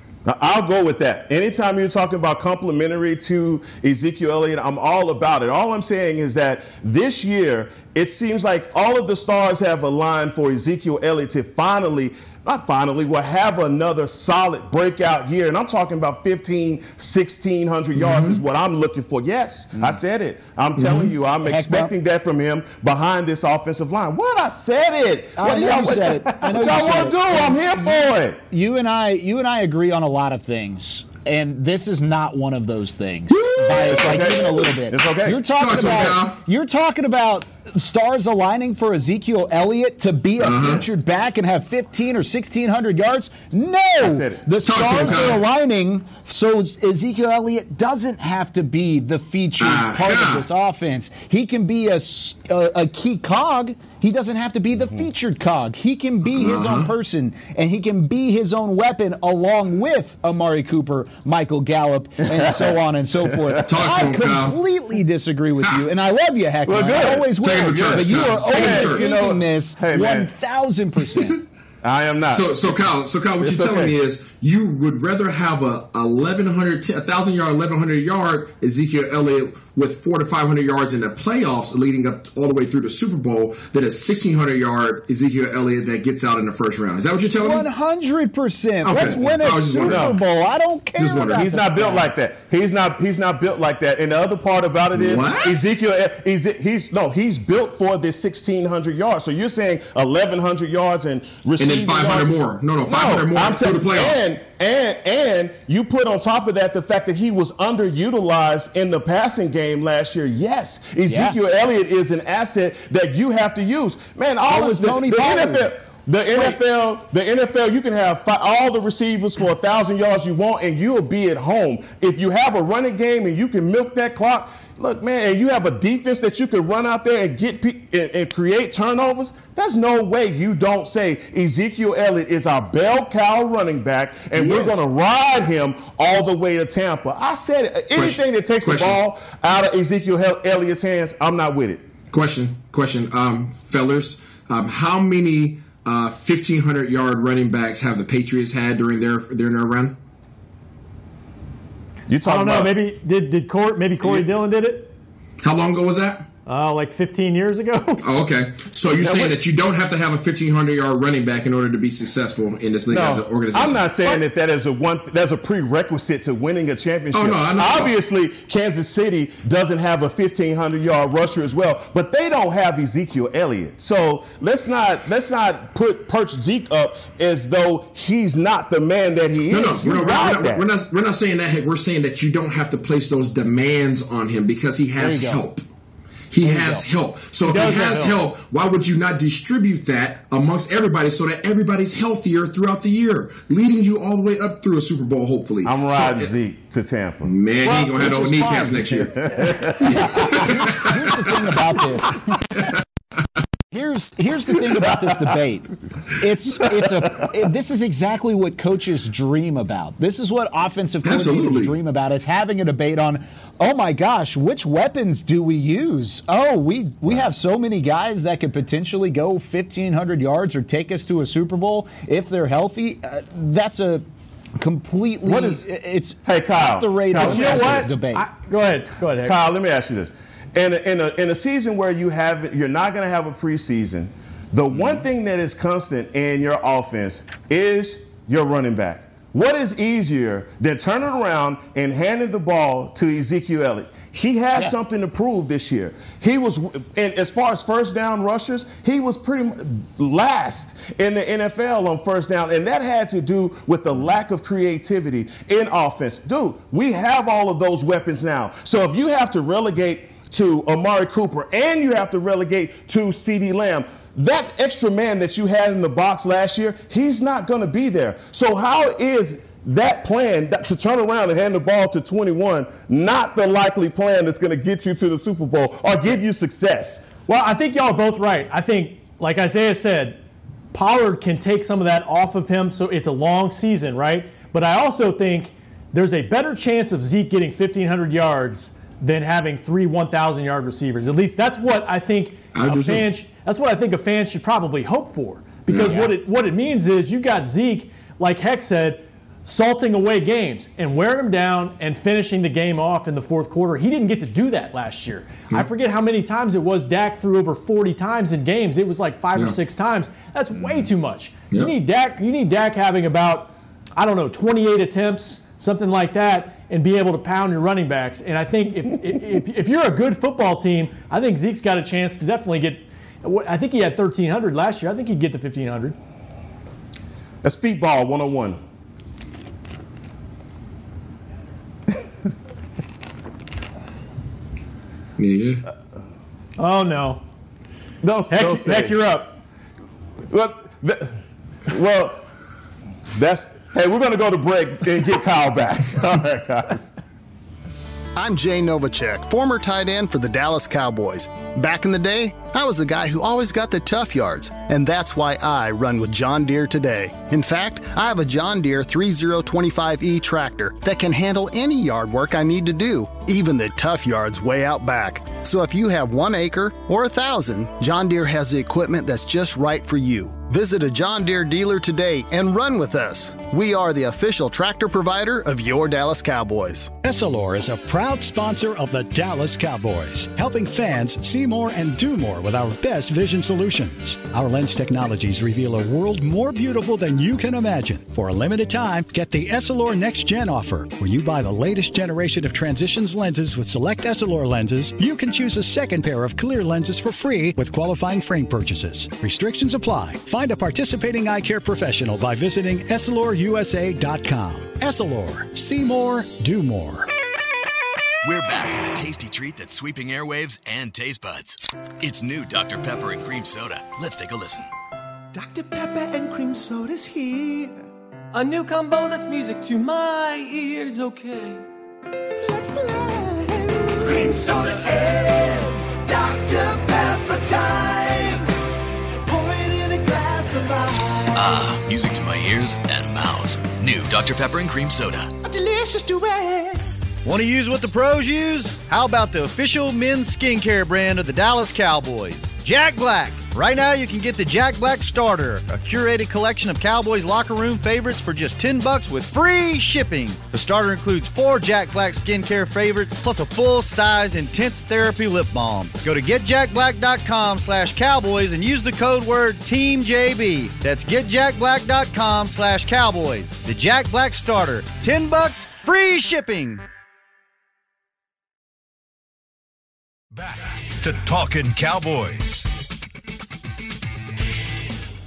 I'll go with that. Anytime you're talking about complimentary to Ezekiel Elliott, I'm all about it. All I'm saying is that this year, it seems like all of the stars have aligned for Ezekiel Elliott to finally not finally, will have another solid breakout year. And I'm talking about 15, 1600 yards mm-hmm. is what I'm looking for. Yes, mm-hmm. I said it. I'm mm-hmm. telling you, I'm Heck expecting that from him behind this offensive line. What? I said it. I what know you said it. I know what y'all want to do? I'm here for it. You and I, you and I agree on a lot of things and this is not one of those things. By, like okay. even a little bit. It's okay. You're talking about you're talking about stars aligning for Ezekiel Elliott to be a uh-huh. featured back and have 15 or 1600 yards? No, the stars are aligning so Ezekiel Elliott doesn't have to be the featured uh, part yeah. of this offense. He can be a, a, a, key cog. He doesn't have to be the mm-hmm. featured cog. He can be uh-huh. his own uh-huh. person and he can be his own weapon along with Amari Cooper, Michael Gallup, and so on and so forth. I completely disagree with you, and I love you, Heck. Well, I always will. But you are overthinking you know, this one thousand percent. I am not. So, so Kyle, so Kyle, what it's you're telling okay. me is you would rather have a 1100, 1,000 yard, 1100 yard Ezekiel Elliott with four to 500 yards in the playoffs leading up all the way through the Super Bowl than a 1600 yard Ezekiel Elliott that gets out in the first round. Is that what you're telling me? 100%. Okay. Let's win a Super wondering. Bowl. I don't care. Just wondering. He's not built like that. He's not. He's not built like that. And the other part about it is what? Ezekiel. He's, he's no. He's built for this 1600 yards. So you're saying 1100 yards and receiving and then 500 yards. more. No, no, 500 no, more I'm through the playoffs. And and and you put on top of that the fact that he was underutilized in the passing game last year. Yes, Ezekiel yeah. Elliott is an asset that you have to use. Man, all so of the, Tony the NFL. The NFL, the NFL, you can have five, all the receivers for a thousand yards you want, and you'll be at home. If you have a running game and you can milk that clock, look, man, and you have a defense that you can run out there and get and, and, create turnovers. There's no way you don't say Ezekiel Elliott is our bell cow running back, and yes. we're going to ride him all the way to Tampa. I said it. anything that takes question. the ball out of Ezekiel Elliott's hands, I'm not with it. Question, question, um, fellers, um, how many? uh, 1,500 yard running backs have the Patriots had during their during their run? You talking I don't know. About, maybe did did Court maybe Corey yeah. Dillon did it? How long ago was that? Uh, like 15 years ago. oh, okay. So you're saying that you don't have to have a 1500 yard running back in order to be successful in this league no, as an organization. I'm not saying that that is a one that's a prerequisite to winning a championship. Oh, no, I know. Obviously, Kansas City doesn't have a 1500 yard rusher as well, but they don't have Ezekiel Elliott. So let's not let's not put perch Zeke up as though he's not the man that he no, is. No, no, we're, not, we're, not, we're not saying that. We're saying that you don't have to place those demands on him because he has help. He has help. So he if he has help. help, why would you not distribute that amongst everybody so that everybody's healthier throughout the year, leading you all the way up through a Super Bowl, hopefully? I'm riding so, Zeke to Tampa. Man, well, he ain't gonna have no kneecaps next year. here's, here's the thing about this. Here's here's the thing about this debate. It's it's a it, this is exactly what coaches dream about. This is what offensive coaches dream about is having a debate on, oh my gosh, which weapons do we use? Oh, we we have so many guys that could potentially go 1500 yards or take us to a Super Bowl if they're healthy. Uh, that's a completely what is it's hey Kyle the rate Kyle, you know what debate. I, go ahead, go ahead. Kyle, let me ask you this in a, in a, in a season where you have you're not going to have a preseason, the mm-hmm. one thing that is constant in your offense is your running back. What is easier than turning around and handing the ball to Ezekiel Elliott? He has yeah. something to prove this year. He was, and as far as first down rushers, he was pretty last in the NFL on first down, and that had to do with the lack of creativity in offense. Dude, we have all of those weapons now. So if you have to relegate to Amari Cooper, and you have to relegate to CeeDee Lamb. That extra man that you had in the box last year, he's not going to be there. So, how is that plan that, to turn around and hand the ball to 21 not the likely plan that's going to get you to the Super Bowl or give you success? Well, I think y'all are both right. I think, like Isaiah said, Pollard can take some of that off of him, so it's a long season, right? But I also think there's a better chance of Zeke getting 1,500 yards than having three 1,000 yard receivers. At least that's what I think I a fan. Sh- that's what I think a fan should probably hope for. Because mm, yeah. what it what it means is you got Zeke, like Heck said, salting away games and wearing them down and finishing the game off in the fourth quarter. He didn't get to do that last year. Yeah. I mm. forget how many times it was. Dak threw over 40 times in games. It was like five yeah. or six times. That's way mm. too much. You need Dak. You need Dak having about I don't know 28 attempts, something like that and be able to pound your running backs. And I think if, if, if you're a good football team, I think Zeke's got a chance to definitely get. I think he had 1,300 last year. I think he'd get to 1,500. That's feet ball 101. yeah. oh no. No, heck, no heck, you're up. Well, well, that's Hey, we're going to go to break and get Kyle back. All right, guys. I'm Jay Novacek, former tight end for the Dallas Cowboys. Back in the day, I was the guy who always got the tough yards, and that's why I run with John Deere today. In fact, I have a John Deere 3025E tractor that can handle any yard work I need to do, even the tough yards way out back. So if you have one acre or a thousand, John Deere has the equipment that's just right for you. Visit a John Deere dealer today and run with us. We are the official tractor provider of your Dallas Cowboys. Essilor is a proud sponsor of the Dallas Cowboys, helping fans see more and do more with our best vision solutions. Our lens technologies reveal a world more beautiful than you can imagine. For a limited time, get the Essilor Next Gen offer. When you buy the latest generation of transitions lenses with select Essilor lenses, you can choose a second pair of clear lenses for free with qualifying frame purchases. Restrictions apply. Find a participating eye care professional by visiting EssilorUSA.com. Essilor, see more, do more. We're back with a tasty treat that's sweeping airwaves and taste buds. It's new Dr. Pepper and Cream Soda. Let's take a listen. Dr. Pepper and cream soda's here. A new combo that's music to my ears, okay. Let's play. Cream soda and Dr. Pepper time. Ah, music to my ears and mouth. New Dr. Pepper and Cream Soda. A delicious duet. Want to use what the pros use? How about the official men's skincare brand of the Dallas Cowboys? Jack Black. Right now, you can get the Jack Black Starter, a curated collection of Cowboys locker room favorites for just 10 bucks with free shipping. The starter includes four Jack Black skincare favorites plus a full-sized intense therapy lip balm. Go to getjackblack.com slash cowboys and use the code word TEAMJB. That's getjackblack.com slash cowboys. The Jack Black Starter. 10 bucks, free shipping. Back to Talking Cowboys.